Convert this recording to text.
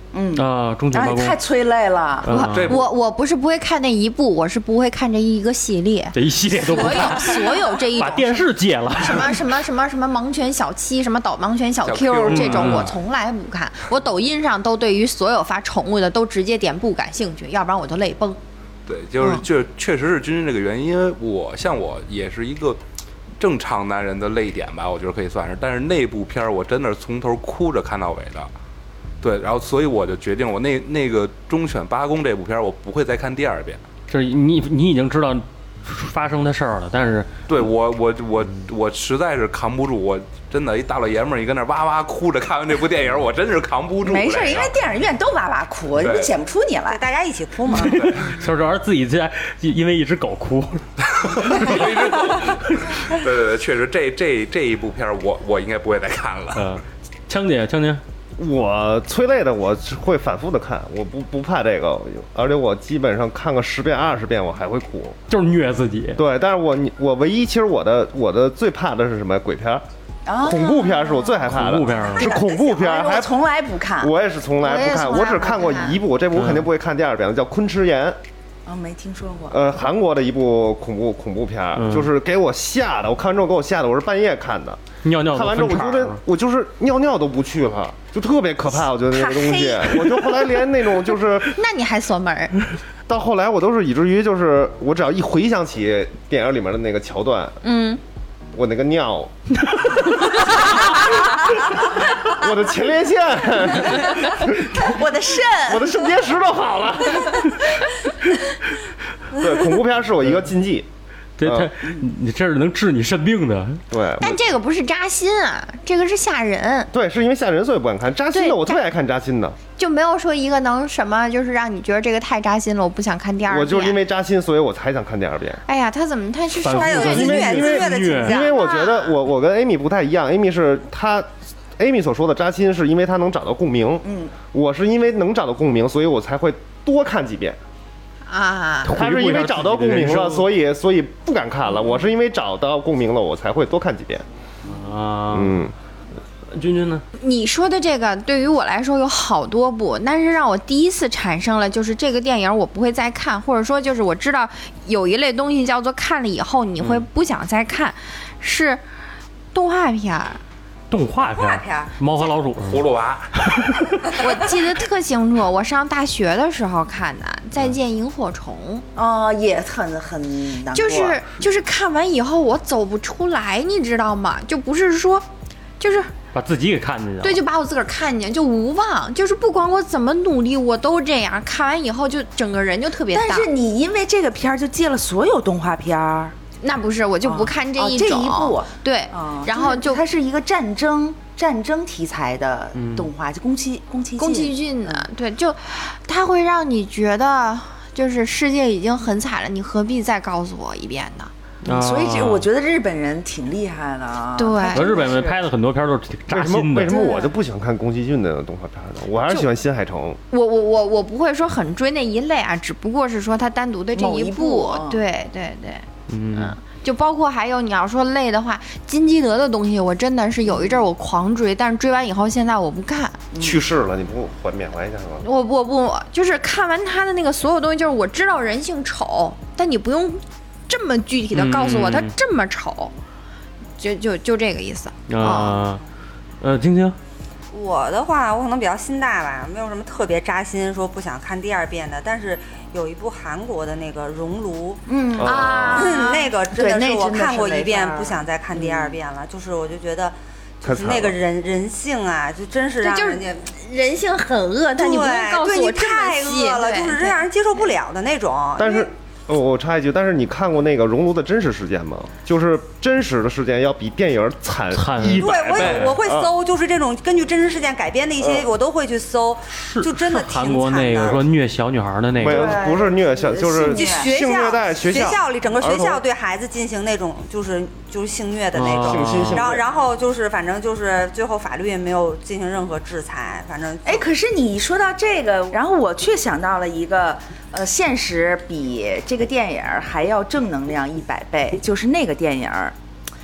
嗯，啊，中景然八后公也太。催泪了，嗯啊这部我我不是不会看那一部，我是不会看这一个系列，这一系列都不所看，有 所有这一种把电视戒了。什么什么什么什么盲犬小七，什么导盲犬小小 Q Q，这种嗯，我从来不看。我抖音上都对于所有发宠物的都直接点不感兴趣，要不然我就泪崩。对，就是嗯确确实是君君这个原因，因为我像我也是一个正常男人的泪点吧，我觉得可以算是。但是那部片儿我真的是从头哭着看到尾的，对，然后所以我就决定我那那个《忠犬八公》这部片儿我不会再看第二遍。就是你你已经知道发生的事儿了，但是对我我我我实在是扛不住，我真的一大老爷们儿，一跟那儿哇哇哭着看完这部电影，我真是扛不住这个。没事儿，因为电影院都哇哇哭，对你剪不出你来。大家一起 哭嘛。小时候自己家因因为一只狗哭，对对对，确实这这这一部片儿我我应该不会再看了。嗯，枪姐，枪姐，我催泪的我是会反复的看，我不不怕这个，而且我基本上看个十遍二十遍我还会哭。就是虐自己，对，但是我你我唯一其实我的我的最怕的是什么？鬼片儿、啊恐怖片儿是我最害怕的。恐怖片儿是恐怖片儿，哎我还从来不看，我也是从来不看，我也我是从来不只看过看一部，我这部我肯定不会看第二遍了，叫《昆池岩》。啊没听说过。呃，韩国的一部恐怖恐怖片儿，嗯就是给我吓的，我看完之后给我吓的，我是半夜看的。尿尿看都完之后，分我叉觉了得我就是尿尿都不去了，就特别可怕。我觉得那个东西，我就后来连那种就是那你还锁门儿？到后来，我都是以至于就是我只要一回想起电影里面的那个桥段，嗯，我那个尿，我的前列腺，我的肾，我的肾结石都好了。对，恐怖片是我一个禁忌。这呃这你你这是能治你肾病的，对，我但这个不是扎心啊，这个是吓人，对，是因为吓人所以不敢看。扎心对的我特别爱看扎心的，就没有说一个能什么，就是让你觉得这个太扎心了，我不想看第二遍。我就是因为扎心，所以我才想看第二遍。哎呀，他怎么他是受反复他有的虐自虐自虐的倾 因向为，我觉得 我我跟 Amy 不太一样，Amy 是她，Amy 所说的扎心是因为她能找到共鸣，嗯，我是因为能找到共鸣，所以我才会多看几遍。啊？回顾一下她是因为找到共自己鸣的人了，生所以所以不敢看了。我是因为找到共鸣了，我才会多看几遍。啊。嗯，君君呢？你说的这个对于我来说有好多部，但是让我第一次产生了就是这个电影我不会再看，或者说就是我知道有一类东西叫做看了以后你会不想再看，是动画片儿。动画片动画儿，片儿猫和老鼠，葫芦娃，我记得特清楚，我上大学的时候看的《再见萤火虫》。哦，也很很难过就是就是看完以后我走不出来，你知道吗？就不是说，就是把自己给看进去了。对，就把我自个儿看见，就无望，就是不管我怎么努力，我都这样。看完以后就整个人就特别但大。是你因为这个片儿就戒了所有动画片儿那不是，我就不看这一种。哦哦对，啊，然后是就它是一个战争战争题材的动画，就宫崎宫崎宫骏崎骏的，对，就它会让你觉得就是世界已经很惨了，你何必再告诉我一遍呢？啊所以这我觉得日本人挺厉害的啊。对他真日本人是拍的很多片儿都是挺扎为什心么的为什。么我就不喜欢看宫崎骏的动画片呢？我还是喜欢新海诚。我我我我不会说很追那一类啊，只不过是说他单独的这某一部部嗯对对对，嗯，就包括还有你要说累的话，金基德的东西我真的是有一阵儿我狂追，但是追完以后现在我不看，嗯去世了，你不怀缅怀一下吗？我不我不就是看完他的那个所有东西，就是我知道人性丑，但你不用这么具体的告诉我嗯他这么丑，就就就这个意思嗯啊。啊，呃，晶晶，我的话，我可能比较心大吧，没有什么特别扎心说不想看第二遍的。但是有一部韩国的那个《熔炉》，嗯啊，那个对真的那是我真的看是过没一遍法儿嗯不想再看第二遍了。就是我就觉得太惨了那个人人性啊，就真是让这就是人家人性很恶，但你不用对告对诉你我这么太细，恶了，对就是让人接受不了的那种。但因为是，我我插一句，但是你看过那个熔炉的真实事件吗？就是真实的事件要比电影惨惨一对百我倍有。我会嗯搜，就是这种根据真实事件改编的一些，我都会去搜，是就真的是挺韩国那惨个的说虐小女孩的那没有个，，不是虐小，就是就学性虐校待学校里整个学儿童校对孩子进行那种就是就是性虐的那啊种，性侵性然后虐。然后就是反正就是最后法律也没有进行任何制裁，反正哎，可是你说到这个，然后我却想到了一个，呃，现实比这个电影儿还要正能量一百倍，就是那个电影儿，